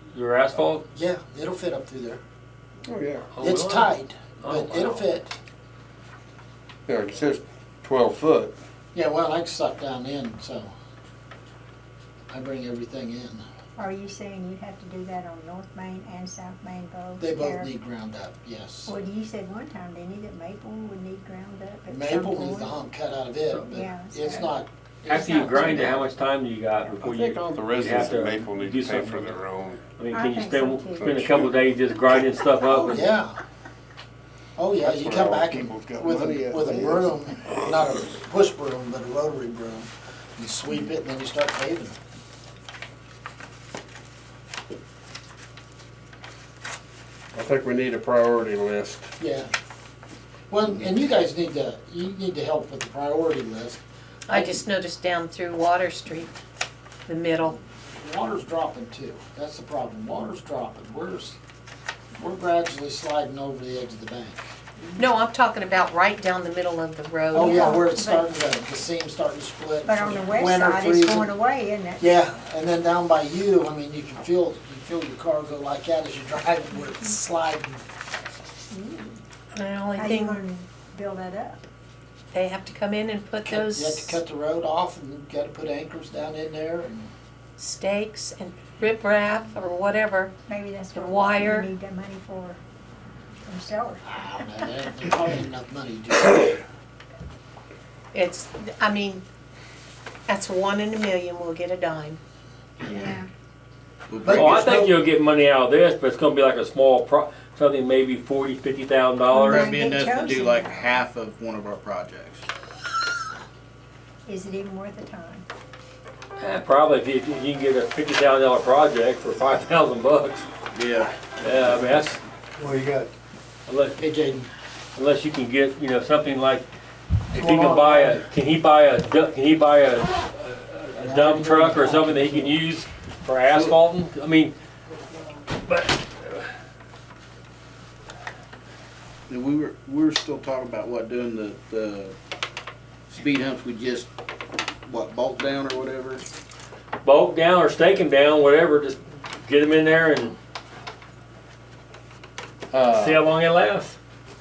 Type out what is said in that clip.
Your asphalt? yeah, it'll fit up through there. Oh, yeah. Oh, It's really? tied, Oh, but it'll wow. fit. Yeah, it says twelve foot. Yeah, well, I suck down in, so I bring everything in. Are you saying you have to do that on North Main and South Main both? They Or- both need ground up, yes. Well, you said one time, didn't you, that Maple would need ground up at some Maple needs point? the hump cut out of it, Yeah, but it's so- not, After you grind it, how much time do you got before I you? think all the you residents have to of Maple need do to pay something for with it? their own. I mean, I can you think so, spend, too. spend a couple days just grinding stuff up? oh, and- yeah. Oh, yeah, That's you where come all back and people's got with money a, at with a is- broom, not a push broom, but a rotary broom. You sweep it and then you start paving. I think we need a priority list. Yeah. Well, and you guys need to, you need to help with the priority list. I just noticed down through Water Street, the middle, Water's dropping too. That's the problem. Water's dropping. We're, s- we're gradually sliding over the edge of the bank. no, I'm talking about right down the middle of the road. Oh, yeah, where but- it's starting to, the seam's starting to split. But on the west Winter side, it's going freezing. away, isn't it? Yeah, and then down by you, I mean, you can feel, you feel your car go like that as you drive, where Mm-hmm. it's sliding. The only How you thing, gonna build that up? they have to come in and put You have to those cut the road off and you've gotta put anchors down in there and, stakes and riprap or whatever. Maybe that's The what wire. we need that money for, from sellers. I don't know, there- there's probably enough money to do that. It's, I mean, that's one in a million, we'll get a dime. Yeah. But Oh, I there's think no- you'll get money out of this, but it's gonna be like a small pro, something maybe forty, fifty thousand dollars. Right. That'd be Might get enough to do chosen. like half of one of our projects. Is it even worth the time? Probably if you, if you can get a fifty thousand dollar project for five thousand bucks. Yeah. Yeah, I mean, that's, Well, you got, unless, Hey, Jaden, unless you can get, you know, something like, if he can buy um, a, can he buy a, du- can he buy a, a dump truck or something that he can use for asphalting? I mean, And we were, we were still talking about what, doing the, the speed humps we just, what, bolt down or whatever? bolt down or stake him down, whatever, just get him in there and see Uh, how long it lasts.